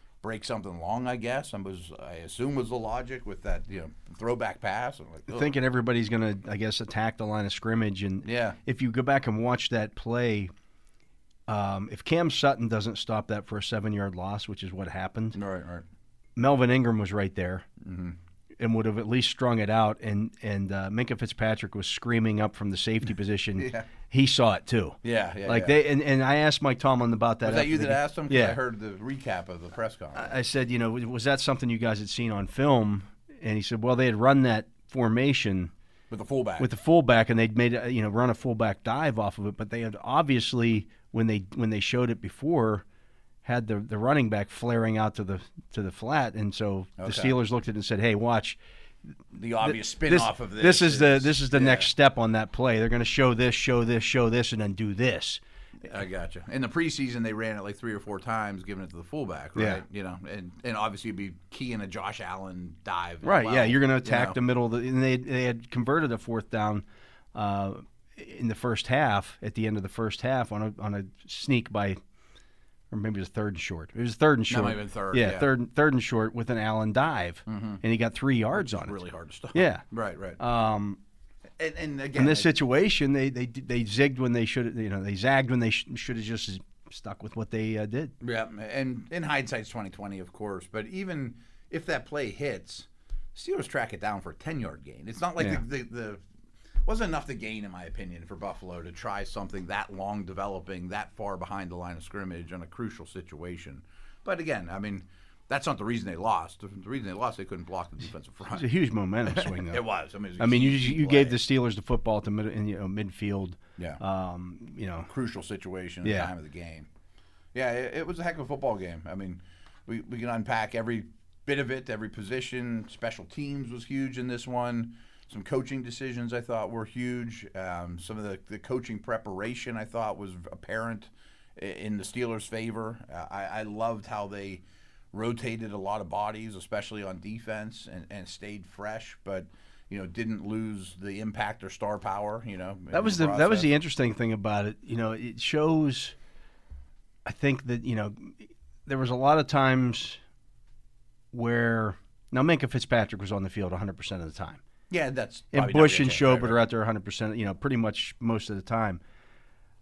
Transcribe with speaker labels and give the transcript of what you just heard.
Speaker 1: break something long. I guess I was, I assume, was the logic with that you know throwback pass. I'm like, ugh.
Speaker 2: thinking everybody's going to, I guess, attack the line of scrimmage. And
Speaker 1: Yeah.
Speaker 2: if you go back and watch that play, um, if Cam Sutton doesn't stop that for a seven yard loss, which is what happened,
Speaker 1: right, right.
Speaker 2: Melvin Ingram was right there
Speaker 1: Mm-hmm.
Speaker 2: and would have at least strung it out. And, and uh, Minka Fitzpatrick was screaming up from the safety position. He saw it too.
Speaker 1: Yeah, yeah.
Speaker 2: Like
Speaker 1: yeah.
Speaker 2: they and, and I asked Mike Tomlin about that.
Speaker 1: Was that
Speaker 2: after
Speaker 1: you
Speaker 2: the
Speaker 1: that
Speaker 2: game.
Speaker 1: asked him? 'Cause
Speaker 2: Yeah,
Speaker 1: I heard the recap of the press conference.
Speaker 2: I said, you know, was that something you guys had seen on film? And he said, well, they had run that formation
Speaker 1: With the fullback.
Speaker 2: with the fullback, and they'd made a, you know run a fullback dive off of it. But they had obviously when they when they showed it before had the the running back flaring out to the to the flat, and so the
Speaker 1: Okay.
Speaker 2: Steelers looked at it and said, "Hey, watch
Speaker 1: the obvious spin
Speaker 2: this.
Speaker 1: off of this.
Speaker 2: this is, the this is the next step on that play. They're going to show this, show this, show this, and then do this."
Speaker 1: I gotcha. In the preseason, they ran it like three or four times, giving it to the fullback, right?
Speaker 2: Yeah.
Speaker 1: You know, and, and obviously it'd be key in a Josh Allen dive. as
Speaker 2: Right? yeah,
Speaker 1: well,
Speaker 2: you're going to
Speaker 1: you
Speaker 2: attack
Speaker 1: know.
Speaker 2: the middle. Of the, and they they had converted a fourth down. Uh, in the first half, at the end of the first half, on a on a sneak by, or maybe it was third and short. It was third and short.
Speaker 1: might have been third,
Speaker 2: Yeah,
Speaker 1: yeah. Mm-hmm.
Speaker 2: third and- third and short with an Allen dive, and he got three yards on it.
Speaker 1: Really hard to stop.
Speaker 2: Yeah.
Speaker 1: Right, right.
Speaker 2: Um,
Speaker 1: and, and again,
Speaker 2: in this situation, they they they zigged when they should, you know, they zagged when they sh- should have just stuck with what they uh, did.
Speaker 1: Yeah, and in hindsight's twenty twenty, of course. But even if that play hits, Steelers track it down for a ten yard gain. It's not like
Speaker 2: Yeah.
Speaker 1: the, the the wasn't enough to gain, in my opinion, for Buffalo to try something that long, developing that far behind the line of scrimmage on a crucial situation. But again, I mean, that's not the reason they lost. The reason they lost, they couldn't block the defensive front.
Speaker 2: It's a huge momentum swing, though.
Speaker 1: It was. I mean, it was a
Speaker 2: I mean, you
Speaker 1: huge
Speaker 2: you
Speaker 1: play.
Speaker 2: gave the Steelers the football to mid, in, you know, midfield.
Speaker 1: Yeah.
Speaker 2: Um, you know,
Speaker 1: crucial situation at
Speaker 2: Yeah.
Speaker 1: the time of the game. Yeah, it, it was a heck of a football game. I mean, we, we can unpack every bit of it, every position. Special teams was huge in this one. Some coaching decisions I thought were huge. Um, some of the, the coaching preparation I thought was apparent i- in the Steelers' favor. Uh, I, I loved how they rotated a lot of bodies, especially on defense, and, and stayed fresh, but you know didn't lose the impact or star power. You know in
Speaker 2: That was the that
Speaker 1: process.
Speaker 2: was the interesting thing about it. You know, it shows. I think that you know, there was a lot of times where now Minka Fitzpatrick was on the field 100 percent of the time,
Speaker 1: Yeah, that's
Speaker 2: and
Speaker 1: probably not
Speaker 2: Bush
Speaker 1: gonna
Speaker 2: and
Speaker 1: change, right,
Speaker 2: Schobert are
Speaker 1: right.
Speaker 2: out there 100 percent. You know, pretty much most of the time,